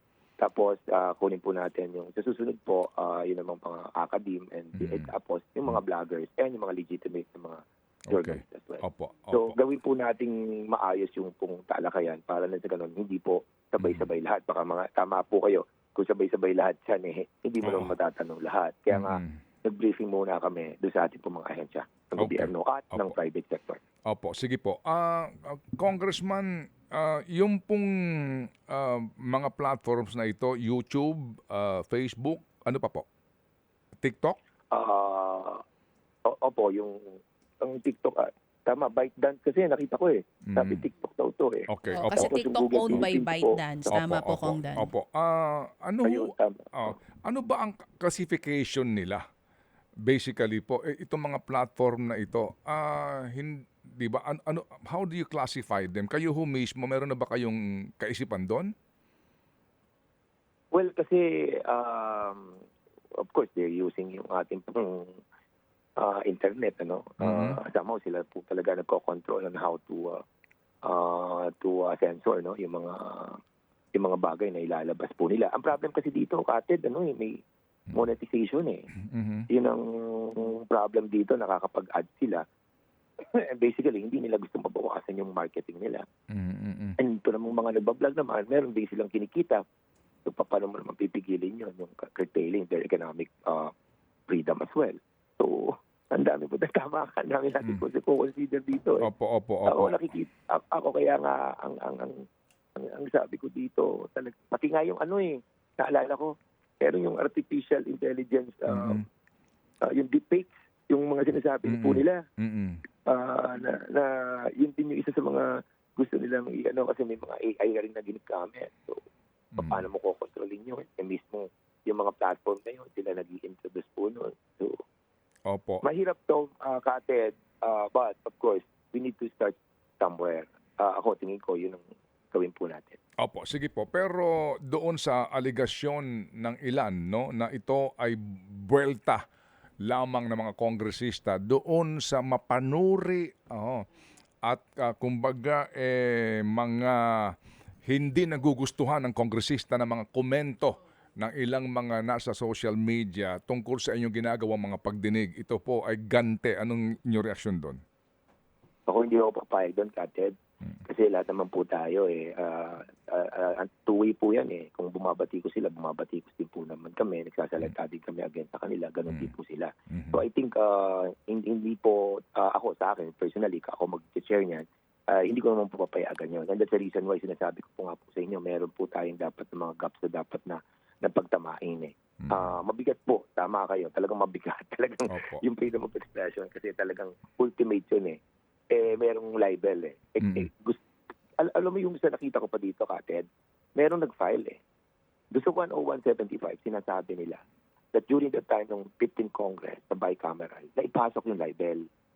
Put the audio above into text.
Tapos, ah, kunin po natin yung, sa susunod po, ah, yun namang mga academe and Mm. tapos yung mga vloggers and yung mga legitimate na mga okay journalists as well. Opo, So, opo. gawin po nating maayos yung pong talakayan para na sa ganun, hindi po sabay-sabay Mm. lahat. Baka mga, tama po kayo, kung sabay-sabay lahat yan, eh, hindi mo Oo. naman matatanong lahat. Kaya nga, Mm, nag-briefing muna kami doon sa ating po mga ahensya ng Okay. gobyerno at ng Opo. private sector. Opo, sige po. Ah, Congressman, ah, yung pong ah, mga platforms na ito, YouTube, ah, Facebook, ano pa po? TikTok? Ah, o- opo, yung ang TikTok, ah, tama, ByteDance kasi nakita ko eh. Sabi Mm. TikTok daw to eh. Okay, Oh, opo. kasi Tapos yung TikTok Google owned by Philippines po. ByteDance. Tama Opo, po, opo, Kong Dan. Opo. Ah, ano Ayun, tama. oh, ano ba ang classification nila? Basically po, eh, itong mga platform na ito, ah, hindi ba ano, ano how do you classify them? Kayo ho mismo, meron na ba kayong kaisipan doon? Well, kasi, um, of course, they're using yung ating pong ah, internet, ano. Mhm. Ah, somehow sila po talaga nagko-control on how to uh, uh, to uh, censor, no, yung mga yung mga bagay na ilalabas po nila. Ang problem kasi dito, Katid, ano eh, may monetization eh. Mhm. Yun ang problem dito, nakakapag-add sila. Basically, hindi nila gusto mabawasan yung marketing nila. Mhm, mhm. And ito namang mga nagbablog naman, meron din silang kinikita. So, pa- paano mo naman pipigilin yun, yung curtailing their economic uh, freedom as well. So, ang dami po. Tama ka namin natin Mm. po si consider dito. Eh. Opo, opo, Ako opo. nakikita, a- ako kaya nga, ang, ang, ang, ang, ang sabi ko dito, talag, pati nga yung ano eh, naalala ko, meron yung artificial intelligence, uh, Mhm. uh, yung deepfakes, yung mga sinasabi po Mm-mm. nila, Mhm. Ah, na, na yun din yung isa sa mga gusto nilang i-ano kasi may mga AI na rin na ginagamit. So, Mhm. paano mo kokontrolin yun? Eh, mismo yung mga platform na yun, sila nag introduce po nun. So, Opo. mahirap to, uh, Kated, ah, but of course, we need to start somewhere. Ah, ako, tingin ko, yun ang gawin po natin. Opo, sige po. Pero doon sa aligasyon ng ilan no na ito ay buwelta lamang ng mga kongresista doon sa mapanuri oh, at ah, kumbaga eh, mga hindi nagugustuhan ng kongresista ng mga komento ng ilang mga nasa social media tungkol sa inyong ginagawang mga pagdinig. Ito po ay gante. Anong inyong reaksyon doon? Ako hindi ako papayag doon, Kated. Hmm. Kasi lahat naman po tayo eh. ah, ah, ang two-way po yan eh. Kung bumabati ko sila, bumabati ko din po naman kami. Nagsasalita din kami against sa kanila. Ganon Mm. din po sila. Mhm. So I think ah, hindi, po ah, ako sa akin, personally, ako mag-chair niyan, ah, hindi ko naman po papayagan yun. And that's the reason why sinasabi ko po nga po sa inyo, meron po tayong dapat ng mga gaps na dapat na napagtamain eh. Mhm. Ah, mabigat po, tama kayo. Talagang mabigat. Talagang Opo. yung freedom of expression kasi talagang ultimate yun eh. Eh, merong libel eh. eh, Mm. eh gusto, al- alam mo yung sa nakita ko pa dito, Kated, merong nag-file eh. Gusto ko 10175, sinasabi nila that during the time ng 15 Congress, sa bicameral, na ipasok yung libel.